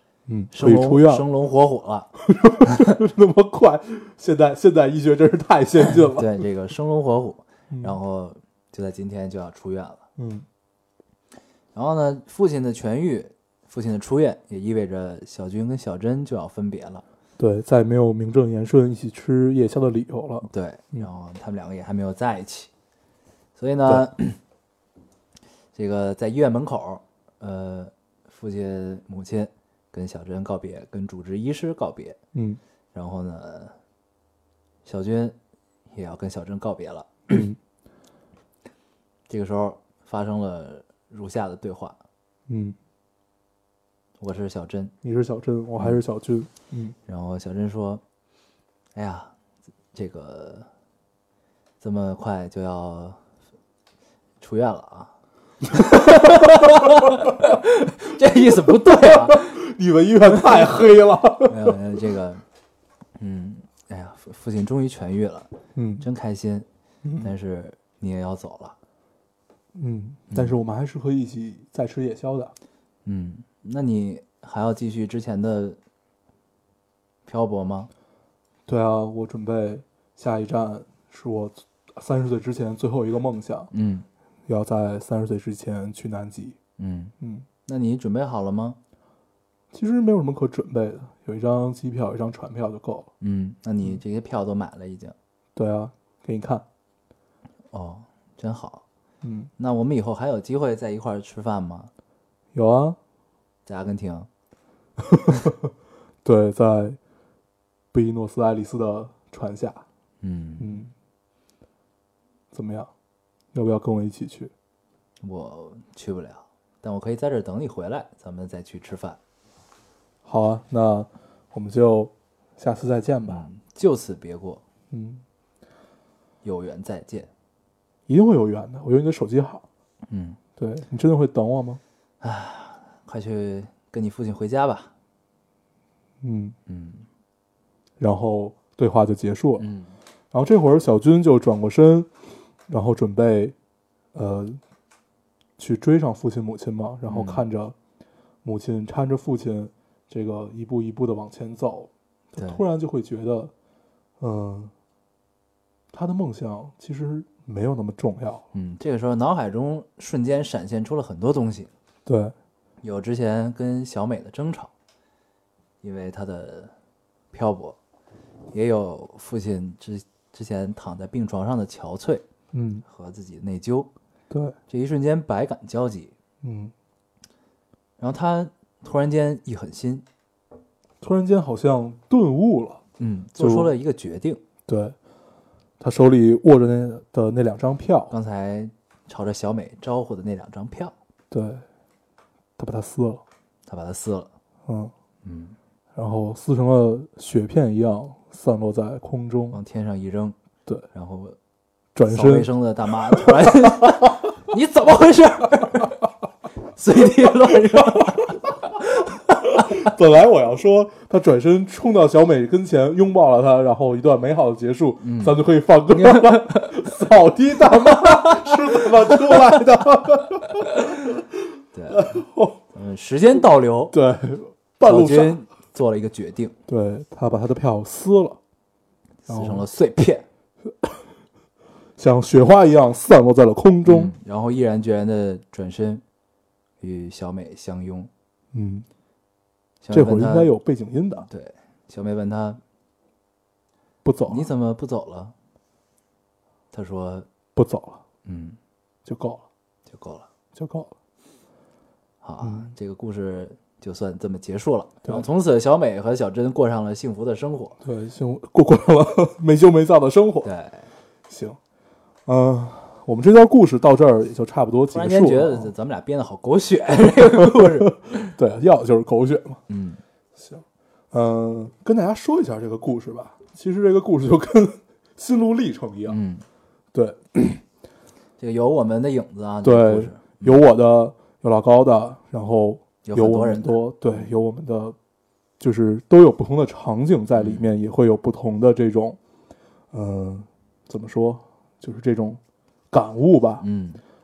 嗯，可生龙以出院了，生龙活虎了，那么快，现在现代医学真是太先进了。对，这个生龙活虎，嗯。然后就在今天就要出院了。嗯。然后呢，父亲的痊愈，父亲的出院，也意味着小军跟小珍就要分别了。对，再也没有名正言顺一起吃夜宵的理由了。对，嗯。然后他们两个也还没有在一起，所以呢，这个在医院门口，呃，父亲、母亲跟小珍告别，跟主治医师告别，嗯。然后呢，小军也要跟小珍告别了。嗯这个时候发生了如下的对话：嗯，我是小珍，你是小珍，我还是小军。嗯然后小珍说：“哎呀，这个这么快就要出院了啊？这意思不对啊！你们医院太黑了。没有，没有这个，嗯，哎呀，父父亲终于痊愈了，嗯真开心。嗯但是你也要走了，嗯，但是我们还是可以一起再吃夜宵的。嗯，那你还要继续之前的漂泊吗？对啊，我准备下一站是我三十岁之前最后一个梦想，嗯要在三十岁之前去南极。嗯，嗯，那你准备好了吗？其实没有什么可准备的，有一张机票，一张船票就够了。嗯，那你这些票都买了已经。对啊，给你看。哦，真好。嗯，那我们以后还有机会在一块儿吃饭吗？有啊，在阿根廷？对，在布宜诺斯艾利斯的船下。嗯，嗯，怎么样？要不要跟我一起去？我去不了，但我可以在这儿等你回来，咱们再去吃饭。好啊，那我们就下次再见吧。嗯，就此别过，嗯，有缘再见。一定会有缘的。我有你的手机号。嗯，对你真的会等我吗？快去跟你父亲回家吧。嗯，嗯然后对话就结束了。嗯然后这会儿小军就转过身，然后准备，呃，去追上父亲母亲嘛。然后嗯看着母亲搀着父亲，这个一步一步的往前走，他突然就会觉得，嗯、他的梦想其实没有那么重要。嗯，这个时候脑海中瞬间闪现出了很多东西，对，有之前跟小美的争吵，因为她的漂泊，也有父亲之之前躺在病床上的憔悴嗯，和自己的内疚，对，这一瞬间百感交集。嗯，然后他突然间一狠心，突然间好像顿悟了。嗯，做出了一个决定。对，他手里握着那的那两张票，刚才朝着小美招呼的那两张票，对，他把它撕了，他把它撕了。嗯，嗯，然后撕成了雪片一样散落在空中，往天上一扔。对，然后转扫卫身生的大妈突然，你怎么回事？随地乱扔。本来我要说他转身冲到小美跟前拥抱了她，然后一段美好的结束，嗯咱就可以放歌了。扫地大妈是怎么出来的？对，嗯，时间倒流，对，半路上，军做了一个决定，对他把他的票撕了，撕成了碎片，像雪花一样散落在了空中。嗯。然后毅然决然的转身与小美相拥。嗯，这会儿应该有背景音的，对，小美问他不走，你怎么不走了？他说不走了，嗯，就够了，就够了。就够了。好啊，嗯这个故事就算这么结束了。对然后从此，小美和小珍过上了幸福的生活。对，行，过过上了没羞没臊的生活。对，行，嗯、我们这段故事到这儿也就差不多结束了。突然间觉得咱们俩编的好狗血，这个故事。对，要的就是狗血嘛。嗯行，嗯、跟大家说一下这个故事吧。其实这个故事就跟 心路历程一样，嗯，对，这个有我们的影子啊，对，有我的，有老高的，然后有有我很多对，有我们的，就是都有不同的场景在里面，也会有不同的这种，嗯、怎么说，就是这种感悟吧。嗯，